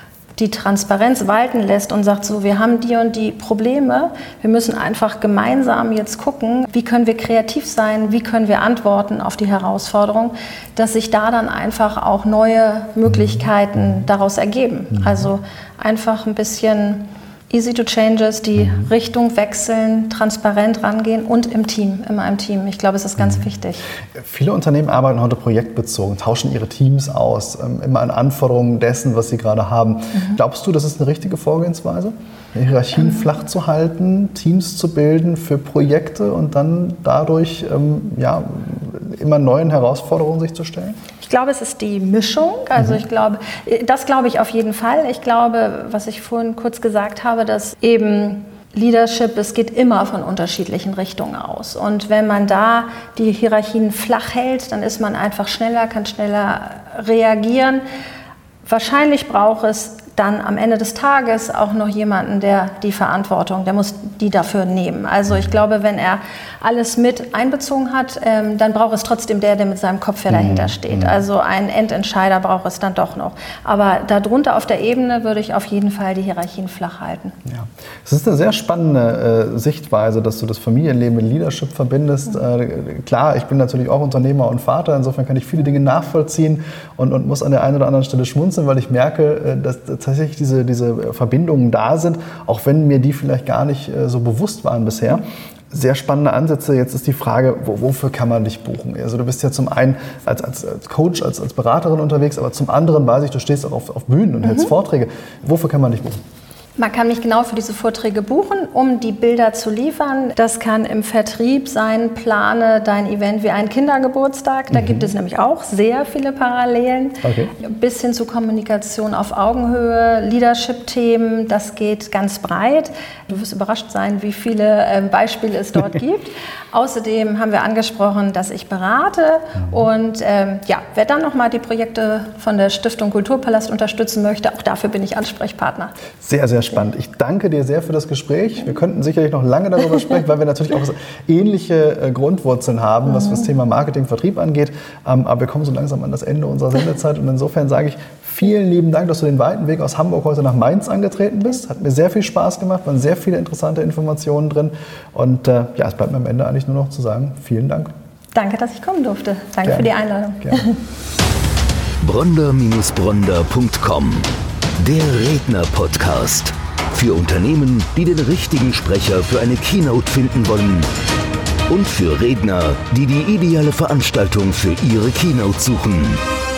die Transparenz walten lässt und sagt, so, wir haben die und die Probleme, wir müssen einfach gemeinsam jetzt gucken, wie können wir kreativ sein, wie können wir antworten auf die Herausforderung, dass sich da dann einfach auch neue Möglichkeiten daraus ergeben. Mhm. Also einfach ein bisschen Easy to Changes, die mhm. Richtung wechseln, transparent rangehen und im Team, immer im Team. Ich glaube, es ist ganz mhm. wichtig. Viele Unternehmen arbeiten heute projektbezogen, tauschen ihre Teams aus, ähm, immer an Anforderungen dessen, was sie gerade haben. Mhm. Glaubst du, das ist eine richtige Vorgehensweise? Hierarchien ähm. flach zu halten, Teams zu bilden für Projekte und dann dadurch ähm, ja, immer neuen Herausforderungen sich zu stellen? Ich glaube, es ist die Mischung. Also ich glaube, das glaube ich auf jeden Fall. Ich glaube, was ich vorhin kurz gesagt habe, dass eben Leadership, es geht immer von unterschiedlichen Richtungen aus. Und wenn man da die Hierarchien flach hält, dann ist man einfach schneller, kann schneller reagieren. Wahrscheinlich braucht es dann am Ende des Tages auch noch jemanden, der die Verantwortung, der muss die dafür nehmen. Also ich glaube, wenn er alles mit einbezogen hat, ähm, dann braucht es trotzdem der, der mit seinem Kopf ja dahinter mhm. steht. Mhm. Also ein Endentscheider braucht es dann doch noch. Aber darunter auf der Ebene würde ich auf jeden Fall die Hierarchien flach halten. Ja. Es ist eine sehr spannende äh, Sichtweise, dass du das Familienleben mit Leadership verbindest. Mhm. Äh, klar, ich bin natürlich auch Unternehmer und Vater, insofern kann ich viele Dinge nachvollziehen und, und muss an der einen oder anderen Stelle schmunzeln, weil ich merke, äh, dass tatsächlich diese, diese Verbindungen da sind, auch wenn mir die vielleicht gar nicht äh, so bewusst waren bisher sehr spannende Ansätze. Jetzt ist die Frage, wo, wofür kann man dich buchen? Also du bist ja zum einen als, als, als Coach, als, als Beraterin unterwegs, aber zum anderen weiß ich, du stehst auch auf, auf Bühnen und mhm. hältst Vorträge. Wofür kann man dich buchen? Man kann mich genau für diese Vorträge buchen, um die Bilder zu liefern. Das kann im Vertrieb sein, plane dein Event wie einen Kindergeburtstag. Da mhm. gibt es nämlich auch sehr viele Parallelen. Okay. Bis hin zu Kommunikation auf Augenhöhe, Leadership-Themen, das geht ganz breit. Du wirst überrascht sein, wie viele ähm, Beispiele es dort gibt. Außerdem haben wir angesprochen, dass ich berate mhm. und ähm, ja, wer dann nochmal die Projekte von der Stiftung Kulturpalast unterstützen möchte, auch dafür bin ich Ansprechpartner. Sehr, sehr spannend. Ich danke dir sehr für das Gespräch. Wir könnten sicherlich noch lange darüber sprechen, weil wir natürlich auch ähnliche äh, Grundwurzeln haben, was das Thema Marketing, Vertrieb angeht. Ähm, aber wir kommen so langsam an das Ende unserer Sendezeit und insofern sage ich vielen lieben Dank, dass du den weiten Weg aus Hamburg heute nach Mainz angetreten bist. Hat mir sehr viel Spaß gemacht, waren sehr viele interessante Informationen drin und äh, ja, es bleibt mir am Ende eigentlich nur noch zu sagen, vielen Dank. Danke, dass ich kommen durfte. Danke Gerne. für die Einladung. Bronder-Bronder.com Der Redner-Podcast. Für Unternehmen, die den richtigen Sprecher für eine Keynote finden wollen. Und für Redner, die die ideale Veranstaltung für ihre Keynote suchen.